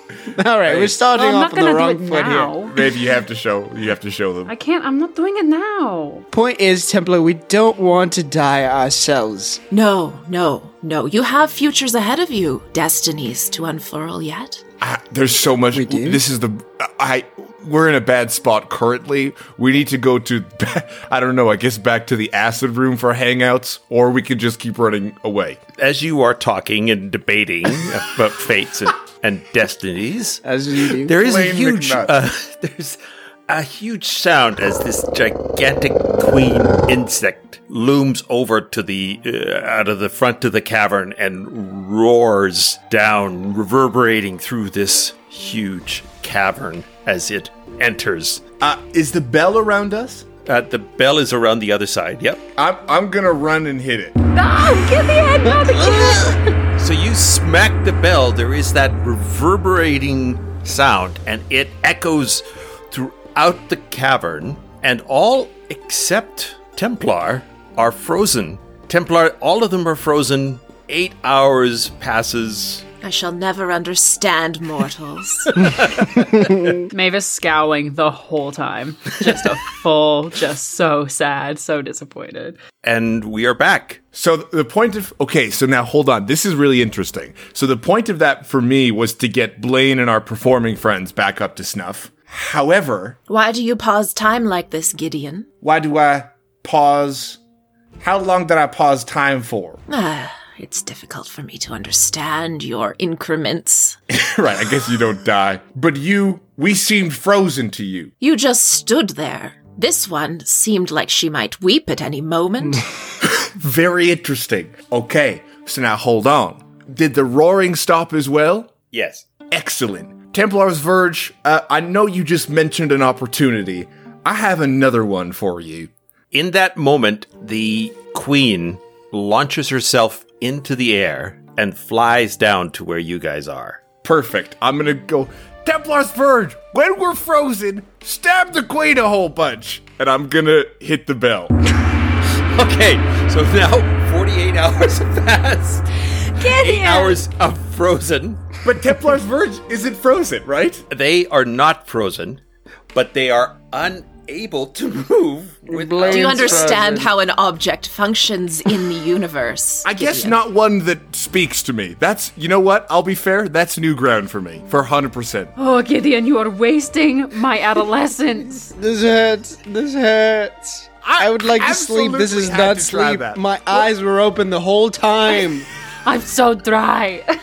All right, we're starting I'm off not on the gonna wrong do it foot here. now. Maybe you have to show you have to show them. I can't. I'm not doing it now. Point is, Templar, we don't want to die ourselves. No, no, no. You have futures ahead of you, destinies to unfurl yet. I, Ah, there's so much. We do? This is the I. We're in a bad spot currently. We need to go to I don't know. I guess back to the acid room for hangouts, or we could just keep running away. As you are talking and debating about fates and, and destinies, As you do. there is a Plain huge McNutt. uh, there's a huge sound as this gigantic queen insect looms over to the uh, out of the front of the cavern and roars down reverberating through this huge cavern as it enters Uh, is the bell around us? uh, the bell is around the other side yep I'm I'm gonna run and hit it. No, get the head, not the kid. So you smack the bell, there is that reverberating sound, and it echoes throughout the cavern, and all except Templar are frozen. Templar, all of them are frozen. Eight hours passes. I shall never understand mortals. Mavis scowling the whole time, just a full, just so sad, so disappointed. And we are back. So th- the point of okay, so now hold on. This is really interesting. So the point of that for me was to get Blaine and our performing friends back up to snuff. However, Why do you pause time like this, Gideon? why do I pause? How long did I pause time for? Ah, it's difficult for me to understand your increments. right, I guess you don't die. But you, we seemed frozen to you. You just stood there. This one seemed like she might weep at any moment. Very interesting. Okay, so now hold on. Did the roaring stop as well? Yes. Excellent. Templar's Verge, uh, I know you just mentioned an opportunity. I have another one for you. In that moment, the queen launches herself into the air and flies down to where you guys are. Perfect. I'm gonna go. Templar's Verge, when we're frozen, stab the queen a whole bunch. And I'm gonna hit the bell. Okay, so now 48 hours have passed. Eight hours of frozen. But Templar's Verge isn't frozen, right? They are not frozen, but they are unable to move. With do you understand how an object functions in the universe? I guess not one that speaks to me. That's, you know what? I'll be fair. That's new ground for me, for 100%. Oh, Gideon, you are wasting my adolescence. This hurts. This hurts. I I, would like to sleep. This absolutely is had not to try sleep. that. My eyes were open the whole time. I'm so dry.